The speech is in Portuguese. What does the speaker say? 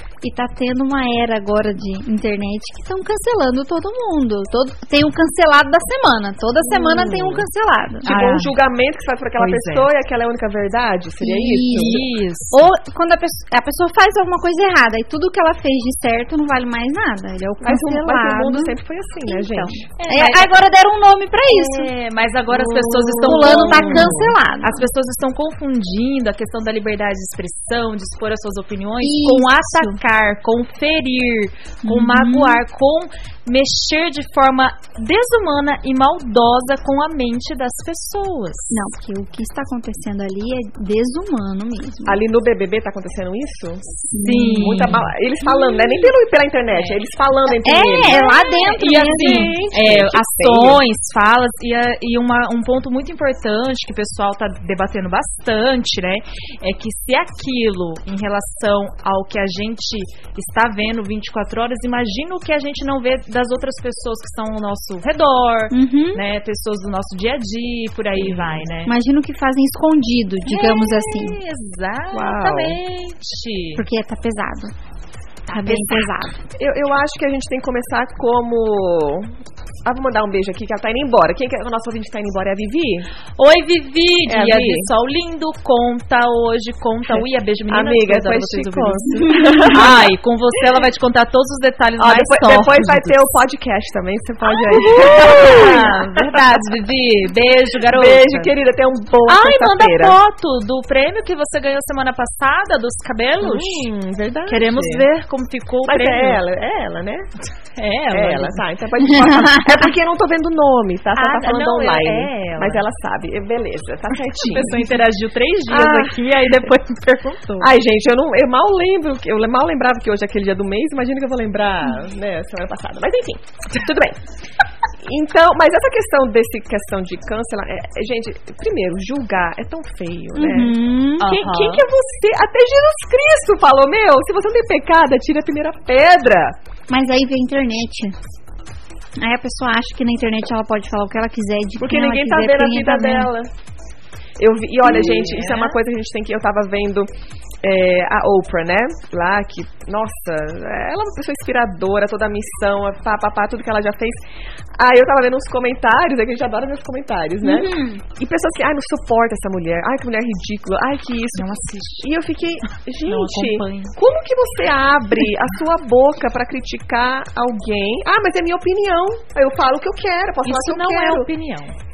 E tá tendo uma era agora de internet que estão cancelando todo mundo. Todo, tem um cancelado da semana. Toda semana tem um cancelado. Tipo, Ah. um julgamento que você faz pra aquela Pois é. pessoa e aquela é a única verdade? Seria isso? Isso. Ou quando a pessoa, a pessoa faz alguma coisa errada e tudo que ela fez de certo não vale mais nada. Ele é o Mas, o- mas o cancelado. mundo sempre foi assim, né, Então. gente? É, agora deram um nome pra isso. É, mas agora as pessoas estão Fulano tá confundindo. cancelado. As pessoas estão confundindo a questão da liberdade de expressão, de expor as suas opiniões, Isso. Uhum. com atacar, com ferir, com magoar, com mexer de forma desumana e maldosa com a mente das pessoas. Não, porque o que está acontecendo ali é desumano mesmo. Ali no BBB tá acontecendo isso? Sim. Muita mal... Eles falando, né? Nem pelo, pela internet, é eles falando entre eles. né? É, é lá dentro E assim, mesmo. é, gente, ações, falas e, a- e uma- um ponto muito importante que o pessoal está debatendo bastante, né? É que se aquilo em relação ao que a gente está vendo 24 horas, imagina o que a gente não vê das outras pessoas que estão ao nosso redor, Uhum. né? Pessoas do nosso dia a dia, e por aí vai, né? Imagina o que fazem escondido, digamos assim. É, Exatamente. Porque tá pesado. Tá bem pesado. Eu, eu acho que a gente tem que começar como Ah, vou mandar um beijo aqui que ela tá indo embora. Quem que é o nosso ouvinte que tá indo embora? É a Vivi? Oi, Vivi, É, dia Vi. de sol lindo, conta hoje, conta o Ia, beijo, meninas. Amiga, eu adoro depois vocês te ouvindo isso. Ai, com você ela vai te contar todos os detalhes Ó, mais depois, tortos. depois vai Uh! ter o podcast também, você pode aí. Ah, verdade, Vivi. Beijo, garota. Beijo, querida. Tenha um bom Ai, manda sexta-feira. foto do prêmio que você ganhou semana passada, dos cabelos. Hum, verdade. Queremos ver como ficou o Mas prêmio. é ela, é ela, né? É ela. É ela, tá. Então pode pode- É porque eu não tô vendo o nome, tá? Só Ah, tá falando não, é- online. é ela. Mas ela sabe. Eh, Beleza, tá A certinho. pessoa interagiu três dias Ah. aqui, aí depois me perguntou. Ai, gente, eu, não, eu mal lembro, que- eu mal lembrava que hoje é aquele dia do mês, imagina que eu vou lembrar, né, semana passada. Mas enfim, tudo bem. Então, mas essa questão desse questão de cancelar, é, é, gente, primeiro, julgar é tão feio, né? Hum. Quem, Aham. quem que é você? Até Jesus Cristo falou, meu, se você não tem pecado, atira a primeira pedra. Mas aí vem a internet. Aí a pessoa acha que na internet ela pode falar o que ela quiser, de Porque quem é ninguém tá ela quiser, vendo a quem vida tá vendo. dela. Eu vi, e olha, gente, isso é uma né? É. coisa que a gente tem que. Eu tava vendo é, a Oprah, né? Lá, que, nossa, ela é uma pessoa inspiradora, toda a missão, a pá, pá, pá, tudo que ela já fez. Aí eu tava vendo uns comentários, é que a gente adora ver os comentários, né? Uhum. E pessoas que, ai, não suporta essa mulher, ai, que mulher ridícula, ai, que isso. Não assiste. E eu fiquei, gente, acompanho. como que você abre a sua boca pra criticar alguém? Ah, mas é minha opinião. Eu falo o que eu quero, posso Isso falar o não que eu é quero. opinião.